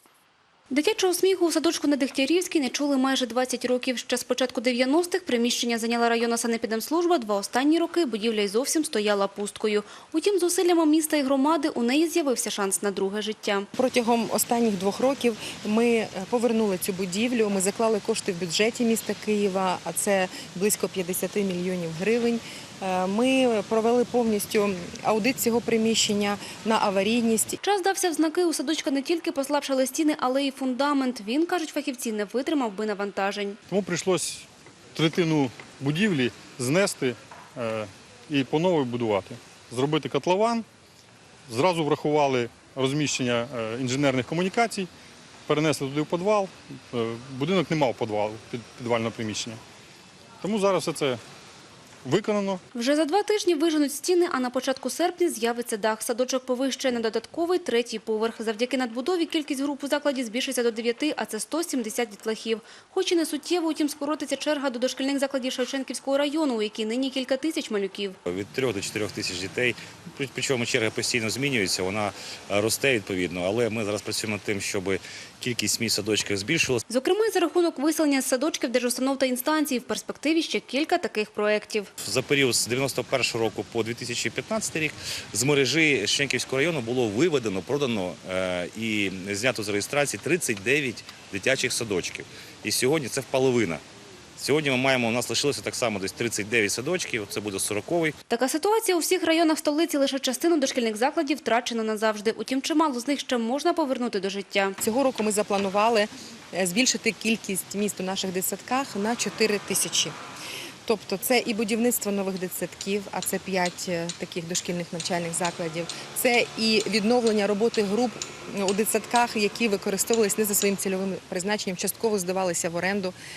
Дитячого сміху у садочку на Дегтярівській не чули майже 20 років. Ще з початку 90-х приміщення зайняла районна санепідемслужба. Два останні роки будівля й зовсім стояла пусткою. Утім, зусиллями міста і громади у неї з'явився шанс на друге життя. Протягом останніх двох років ми е, повернули цю будівлю. Ми заклали кошти в бюджеті міста Києва, а це близько 50 мільйонів гривень. Е, Ми провели повністю аудит цього приміщення на аварійність. Час дався в знаки. У садочка не тільки послабшали стіни, але й фундамент. Він, кажуть фахівці, не витримав би навантажень. Тому прийшлось третину будівлі знести е, і по новій будувати. Зробити котлован, зразу врахували розміщення е, інженерних комунікацій, перенесли туди в підвал. Е, Будинок не мав підвалу, під- підвального приміщення. Тому зараз все це виконано. Вже за два тижні виженуть стіни, а на початку серпня з'явиться дах. Садочок повищує на додатковий третій поверх. Завдяки надбудові кількість груп у закладі збільшиться до 9, а це 170 дітлахів. Хоч і не суттєво, утім скоротиться черга до дошкільних закладів Шевченківського району, у якій нині кілька тисяч малюків. Від 3 до 4 тисяч дітей. Причому черга постійно змінюється, вона е, росте відповідно. Але ми зараз працюємо над тим, щоб кількість місць садочків збільшилась. Зокрема, за рахунок виселення з садочків держустанов та інстанцій. В перспективі ще кілька таких проєктів. За період з 91 року по 2015 рік з мережі Шенківського району було виведено, продано е, і знято з реєстрації 39 дитячих садочків. І сьогодні це в половина. Сьогодні ми маємо, у нас лишилося так само десь 39 садочків, це буде 40-й. Така ситуація у всіх районах столиці лише частину дошкільних закладів втрачено назавжди. Утім, чимало з них ще можна повернути до життя. Цього року ми запланували е, збільшити кількість місць у наших дитсадках на 4 тисячі. Тобто це і будівництво нових дитсадків, а це п'ять таких дошкільних навчальних закладів. Це і відновлення роботи груп у дитсадках, які використовувалися не за своїм цільовим призначенням, частково здавалися в оренду.